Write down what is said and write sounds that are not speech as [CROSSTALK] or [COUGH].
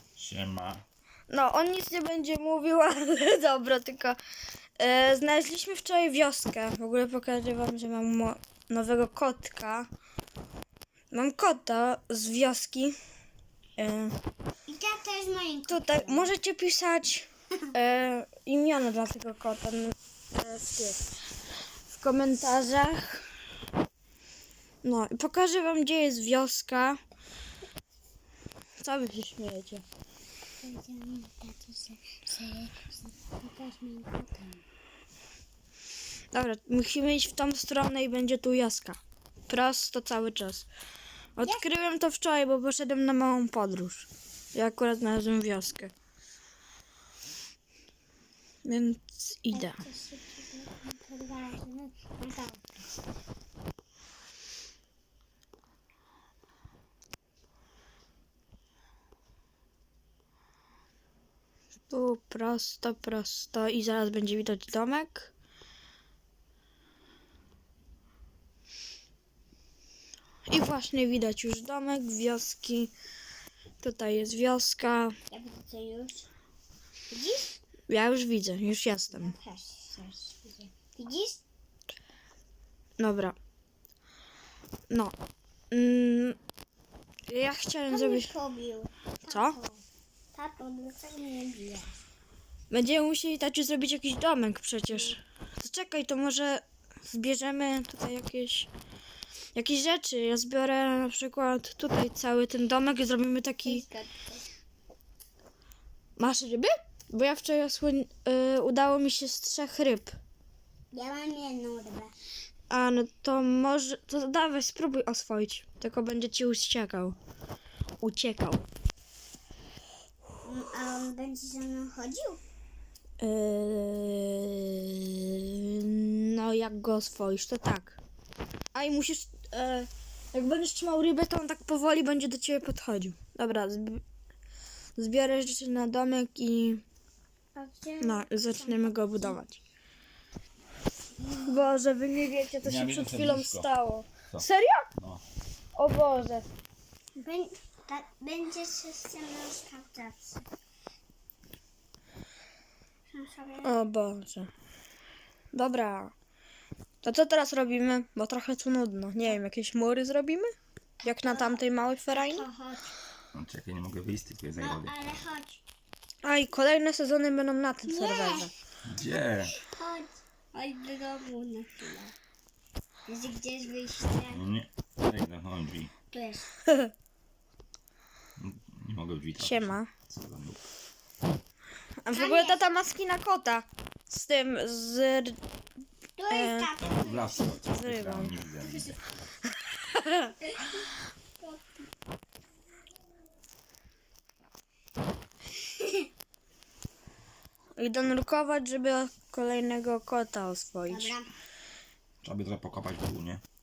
Siema. No, on nic nie będzie mówił, [LAUGHS] ale dobra, tylko e, znaleźliśmy wczoraj wioskę. W ogóle pokażę wam, że mam nowego kotka. Mam kota z wioski. E, I tak to jest moim tutaj możecie pisać e, imiona dla tego kota e, w, tych, w komentarzach. No pokażę wam, gdzie jest wioska. Co wy się śmiejecie? Dobra, musimy iść w tą stronę i będzie tu wioska. Prosto cały czas. Odkryłem to wczoraj, bo poszedłem na małą podróż. I akurat znalazłem wioskę. Więc idę. To się podoba, że no, no tak. Tu prosto, prosto i zaraz będzie widać domek. I właśnie widać już domek, wioski. Tutaj jest wioska. Ja widzę to już. Widzisz? Ja już widzę, już jestem. Też, też widzę. Widzisz? Dobra. No. Mm, ja chciałem zrobić. Co? Tato. Dlaczego mnie bijesz? Będziemy musieli taci zrobić jakiś domek przecież. To czekaj, to może zbierzemy tutaj jakieś jakieś rzeczy. Ja zbiorę na przykład tutaj cały ten domek i zrobimy taki. Masz ryby? Bo ja wczoraj osłon... y, udało mi się z trzech ryb. Ja mam jedną rybę. A no to może. To dawaj, spróbuj oswoić. Tylko będzie ci uciekał. Uciekał. A on będzie ze mną chodził? Yy, no, jak go oswoisz, to tak. A i musisz. e, jak będziesz trzymał rybę, to on tak powoli będzie do ciebie podchodził. Dobra, zb- zbiorę rzeczy na domek i. No, zaczniemy go budować. Boże, wy nie wiecie, co się przed chwilą stało. Co? Serio? No. O Boże. Ta, będzie się ze mną. O Boże. Dobra. To co teraz robimy? Bo trochę tu nudno. Nie wiem, jakieś mury zrobimy? Jak na tamtej małej ferajnie? To chodź. no czekaj, nie mogę wyjść z tej No, ale chodź. A i kolejne sezony będą na tym serwerze. Gdzie? Chodź. Chodź do domu na chwilę. Jest gdzieś wyjście? No nie. Zamknąłem drzwi. Tu jest. [LAUGHS] Mogę trafić. Siema. Co za noob. A w ogóle tata ma skina kota. Z tym, z... Tu E, jest tak. W lasu. Z rybą. Nie widzę, nie widzę. [LAUGHS] Idę nurkować, żeby kolejnego kota oswoić. Dobra. Trzeba by trochę pokopać w dół, nie?